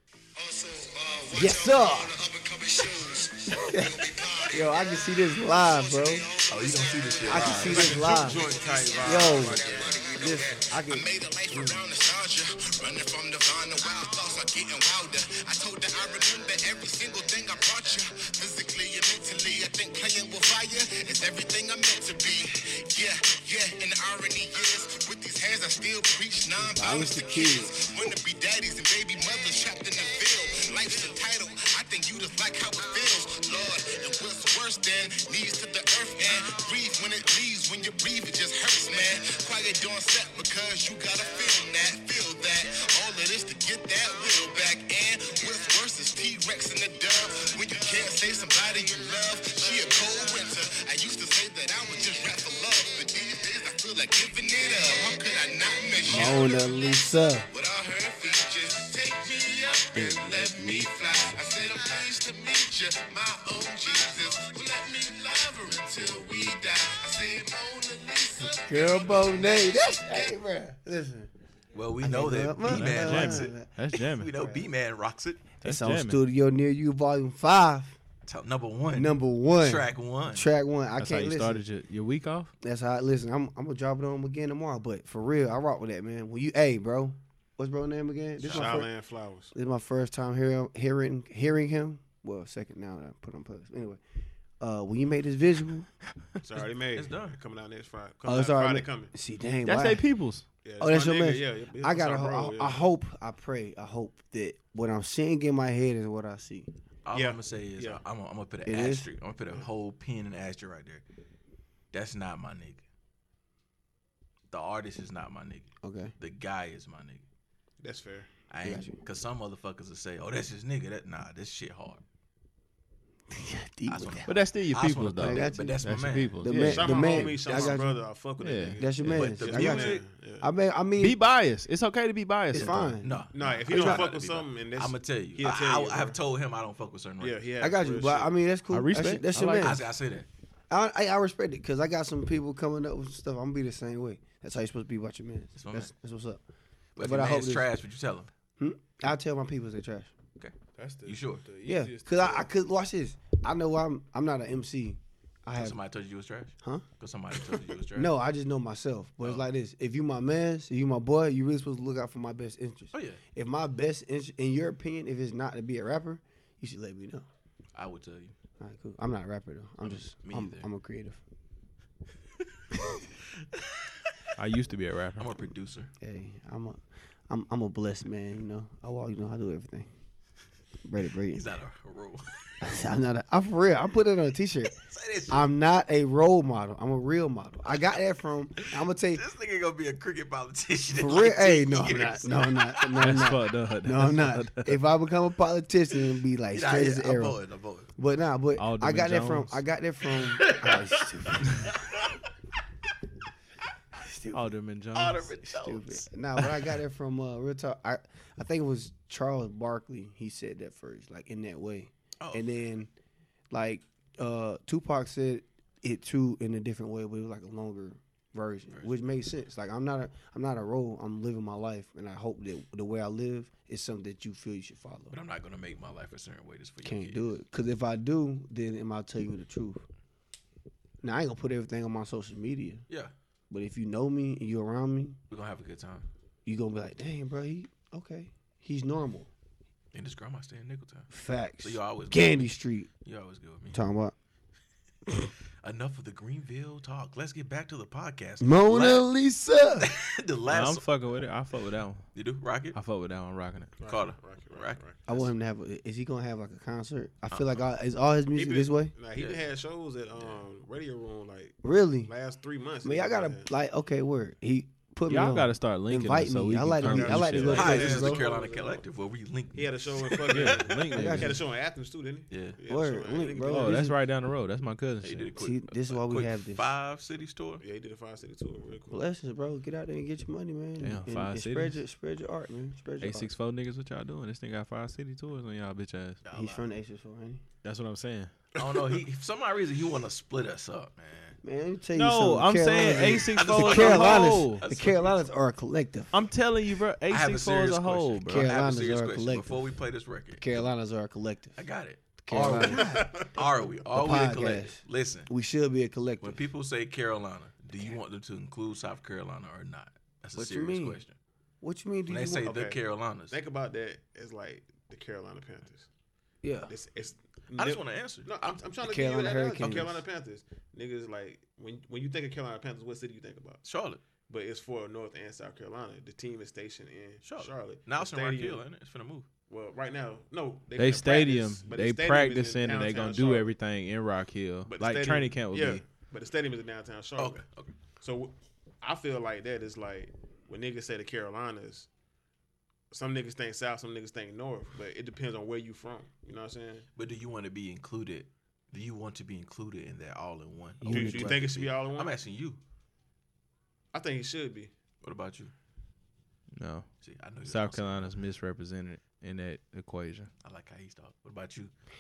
Yes, Yes, sir. sir. Yo, I can see this live, bro. oh, you gonna see this shit. I can live. see this live. Yo, this I can. I made a life Mm. around nostalgia. Running from the vine, the wild thoughts are getting wilder. I told her I remember every single thing I brought you. Physically and mentally, I think playing with fire is everything I'm meant to be. Yeah, yeah, and the irony is, with these hands, I still preach non-violence to kids. Wanna be daddies and baby mothers trapped in the field. Life's entitled, I think you just like how it feels. Lord, and what's worse than knees to the earth and breathe when it leaves. When you breathe, it just hurts, man. Quiet during set because you gotta feel that, feel that. All of this to get that will back. And what's worse is T-Rex and the dove. When you can't say somebody you love, she a cold winter. I used to say that I would just rap for love, but these days I feel like giving it up. How could I not miss you? Mona Lisa. With all her features, take me up and let me fly. I said I'm pleased to meet you, my own Jesus. Well, let me love her until we die. I said Mona Lisa. Girl Bonet. That's hey, bro. Listen. Well, we know that Mona B Man Lisa. likes it. That's We jamming. know B Man rocks it. That's It's on jamming. Studio Near You, Volume 5, Top number one. Number 1. Track one. Track 1. I That's how can't you listen. started your, your week off. That's how I listen. I'm, I'm going to drop it on 'em again tomorrow, but for real, I rock with that, man. When you, hey, bro, what's bro name again? This is my first, Shyland Flowers. this is my first time hearing hearing hearing him. Well, second now that I put on post. Anyway, uh, when you make this visual, It's already made. it's done. Coming out next Friday. Coming oh, it's out already Friday coming. See, dang, That's why- they peoples. Yeah, Oh, it's that's my your nigga, man. Yeah, yeah, it's I our gotta. ho- bro, I, yeah. I hope. I pray. I hope that what I'm seeing in my head is what I see. All Yeah. I'm gonna say is Yeah. Mm-hmm. I'm gonna I'm gonna put an It is? asterisk. I'm gonna put a whole pin and asterisk right there. That's not my nigga. The artist is not my nigga. Okay. The guy is my nigga. That's fair. I ain't because some motherfuckers will say, "Oh, that's his nigga." That nah, this shit hard. Deep That's with what- that. But that's still your I just wanna peoples, though. put that- got you. but that's, That's my your man. peoples. The yeah. man- Shout the my man- homie, I shout got my you. brother. I fuck with Yeah. that nigga. That's your man. But the I got you. music- Yeah. I mean, I mean, Be biased. It's okay to be biased. it's sometimes. fine. No, No, if he I'm don't trying fuck not to with be something, biased. and that's- I'm gonna tell you. he'll I, tell I- you, I have bro. told him I don't fuck with certain Yeah, rappers. he has I got you. real But shit. I mean, that's cool. I That's, respect- your- that's I your like man. I, I say that. I, I, I respect it because I got some people coming up with some stuff. I'm gonna be the same way. That's how you supposed to be about your man. That's, my that's, what's up. But, if But your I hope man's this- trash, would you tell him? Hmm? I tell my people they trash. Okay. That's the, You sure? the Yeah, easiest because to I, do. I could watch this. I know I'm I'm not an MC. I 'Cause have somebody told you you was trash? Huh? Because somebody told you you was trash? no. I just know myself. Oh. But it's like this: if you my man, if you my boy, you really supposed to look out for my best interest. Oh, yeah. If my best interest, in your opinion, if it's not to be a rapper, you should let me know. I would tell you. All right, cool. I'm not a rapper though. I'm just me I'm, either. I'm a creative. I used to be a rapper. I'm a producer. Hey, I'm a I'm I'm a blessed man. You know, I walk. You know, I do everything. Ready, breathe. He's not a role. I'm not. A, I'm for real. I put it on a T-shirt. say that shit. I'm not a role model. I'm a real model. I got that from. I'm gonna tell you this nigga gonna be a cricket politician. for in real. like hey, 10 no, I'm not. years. No, I'm not. No, I'm That's not. fucked up. No, I'm That's not. fucked up. If I become a politician, it'll be like Get out straight here. as an I'm arrow. voting. I'm voting. But nah, but Alderman I got that from. Jones. I got that from. Oh, it's stupid. Alderman Jones. Alderman stupid. Jones. Nah, but I got it from uh, real talk. I I think it was Charles Barkley. He said that first, like in that way. Oh. And then, like uh, Tupac said it too in a different way, but it was like a longer version, which made sense. Like I'm not a I'm not a role. I'm living my life, and I hope that the way I live is something that you feel you should follow. But I'm not gonna make my life a certain way just for you. Can't do it because if I do, then am I tell you the truth? Now I ain't gonna put everything on my social media, Yeah. but if you know me and you around me, We're gonna have a good time. you gonna be like, dang, bro, he okay. He's normal. And this grandma stay in nickel time. Facts. So you always Candy Street. You always good with me. Talking about Enough of the Greenville talk. Let's get back to the podcast. Mona Lisa. La- the Nah, last I'm fucking with it. I fuck with that one. you do rocket. I fuck with that one. Rocking it. Carter. Rock it, rock it, Rock it. rock it. I want him to have. A, is he gonna have like a concert? I feel like all, is all his music this way. Nah, Uh-huh. he Yeah. been had shows at um Radio Room like Really? last three months. I mean, I gotta like. Okay, word. He put me. Y'all on. gotta start linking. Invite us so me. We I can like to turn be- this I like to shit go up. to Hi, places, this is the bro. Carolina Collective where we link. He had a show in fucking. He Link got niggas. had a show in Athens too, didn't he? Yeah. He had a Word, show in link, Athens. bro. Oh, This that's is- right down the road. That's my He cousin. did a shit. quick, See, this is why we quick have this. five cities tour. Yeah, he did a five city tour real quick. Blessings, bro. Get out there and get your money, man. Damn, and, five and spread cities. your spread your art, man. Spread your Eight six four niggas, what y'all doing? This thing got five city tours on y'all bitch ass. art. He's from the Aces, man. That's what I'm saying. I don't know. He for some odd reason he want to split us up, man. Man, let me tell you No, something. I'm Carolina- saying eight six four The is a whole. Carolinas, the Carolinas are a collective. I'm telling you, bro. Eight have a six four is serious a whole, bro. question. I have a Carolinas serious are a question collective. before we play this record. Carolinas are a collective. I got it. Are we? Carolinas. Are we? Are we a podcast. collective? Listen, we should be a when collective. people say Carolina, do you want them to include South Carolina or not? That's a What you serious mean? question. What you mean? Do When you they say want- the Okay. Carolinas, Think about that as like the Carolina Panthers. yeah? It's, it's I just want to answer. No, I'm, I'm trying The to give you Carolina that analogy. Hurricanes. Carolina Panthers. Niggas like when when you think of Carolina Panthers, what city you think about? Charlotte, But it's for North and South Carolina. The team is stationed in Charlotte. Charlotte. Now The it's in Rock stadium- Hill, ain't it? It's finna move. Well, right now, no. They finna stadium, practice, but the they stadium is in practicing and they downtown gonna do Charlotte. everything in Rock Hill, But the like stadium- training camp would yeah, be. But the stadium is in downtown Charlotte. Okay, okay. So I feel like that is like when niggas say the Carolinas, some niggas think South, some niggas think North, but it depends on where you from. You know what I'm saying? But do you want to be included? Do you want to be included in that all in one? You Do, would do you like think it to should be all in one? I'm asking you. I think it should be. What about you? No, See, I know you South Carolina's misrepresented in that equation. I like how he's talking. What about you?